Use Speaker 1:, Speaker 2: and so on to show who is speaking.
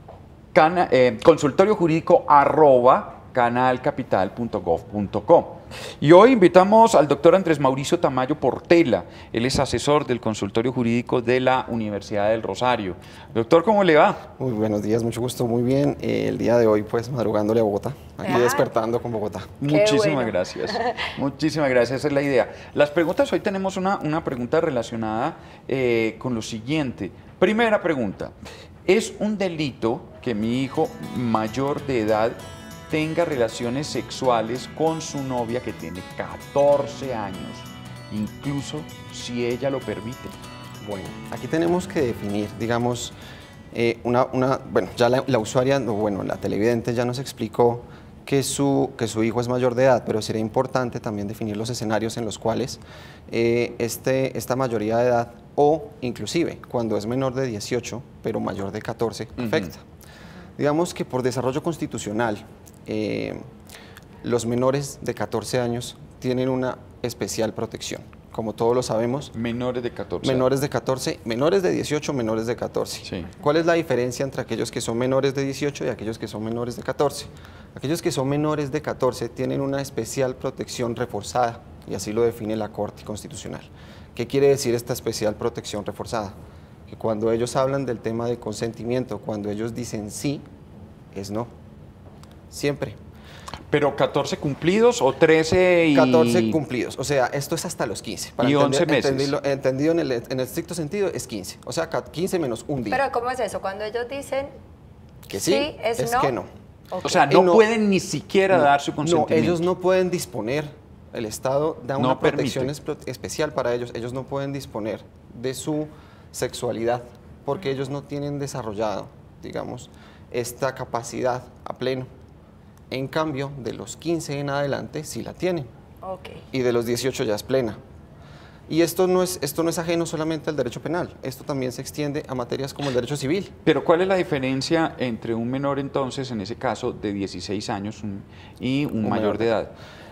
Speaker 1: eh, consultorio jurídico arroba canalcapital.gov.com. Y hoy invitamos al doctor Andrés Mauricio Tamayo Portela. Él es asesor del consultorio jurídico de la Universidad del Rosario. Doctor, ¿cómo le va?
Speaker 2: Muy buenos días, mucho gusto, muy bien. Eh, el día de hoy, pues, madrugándole a Bogotá, aquí despertando con Bogotá.
Speaker 1: Muchísimas gracias. Muchísimas gracias, esa es la idea. Las preguntas, hoy tenemos una, una pregunta relacionada eh, con lo siguiente. Primera pregunta. ¿Es un delito que mi hijo mayor de edad tenga relaciones sexuales con su novia que tiene 14 años, incluso si ella lo permite.
Speaker 2: Bueno, aquí tenemos que definir, digamos, eh, una, bueno, ya la, usuaria, bueno, la televidente ya nos explicó que su, que su hijo es mayor de edad, pero sería importante también definir los escenarios en los cuales eh, este, esta mayoría de edad o inclusive cuando es menor de 18, pero mayor de 14, afecta. Digamos que por desarrollo constitucional, eh, los menores de 14 años tienen una especial protección. Como todos lo sabemos.
Speaker 1: Menores de 14.
Speaker 2: Menores de 14, menores de 18, menores de 14. ¿Cuál es la diferencia entre aquellos que son menores de 18 y aquellos que son menores de 14? Aquellos que son menores de 14 tienen una especial protección reforzada, y así lo define la Corte Constitucional. ¿Qué quiere decir esta especial protección reforzada? Que cuando ellos hablan del tema de consentimiento, cuando ellos dicen sí, es no siempre.
Speaker 1: ¿Pero 14 cumplidos o 13 y...?
Speaker 2: 14 cumplidos, o sea, esto es hasta los 15.
Speaker 1: Para ¿Y 11 meses?
Speaker 2: Entendido, en, el, estricto sentido es 15, o sea, 15 menos un día.
Speaker 3: ¿Pero cómo es eso? Cuando ellos dicen
Speaker 2: que sí, es, que no.
Speaker 1: O sea, no, pueden ni siquiera dar su consentimiento.
Speaker 2: No, ellos no pueden disponer, el Estado da una protección especial para ellos, ellos no pueden disponer de su sexualidad porque ellos no tienen desarrollado, digamos, esta capacidad a pleno. En cambio, de los 15 en adelante sí la tienen. Y de los 18 ya es plena. Y esto no, es, esto no es ajeno solamente al derecho penal, esto también se extiende a materias como el derecho civil.
Speaker 1: Pero ¿cuál es la diferencia entre un menor entonces, en ese caso, de 16 años y un, mayor de edad?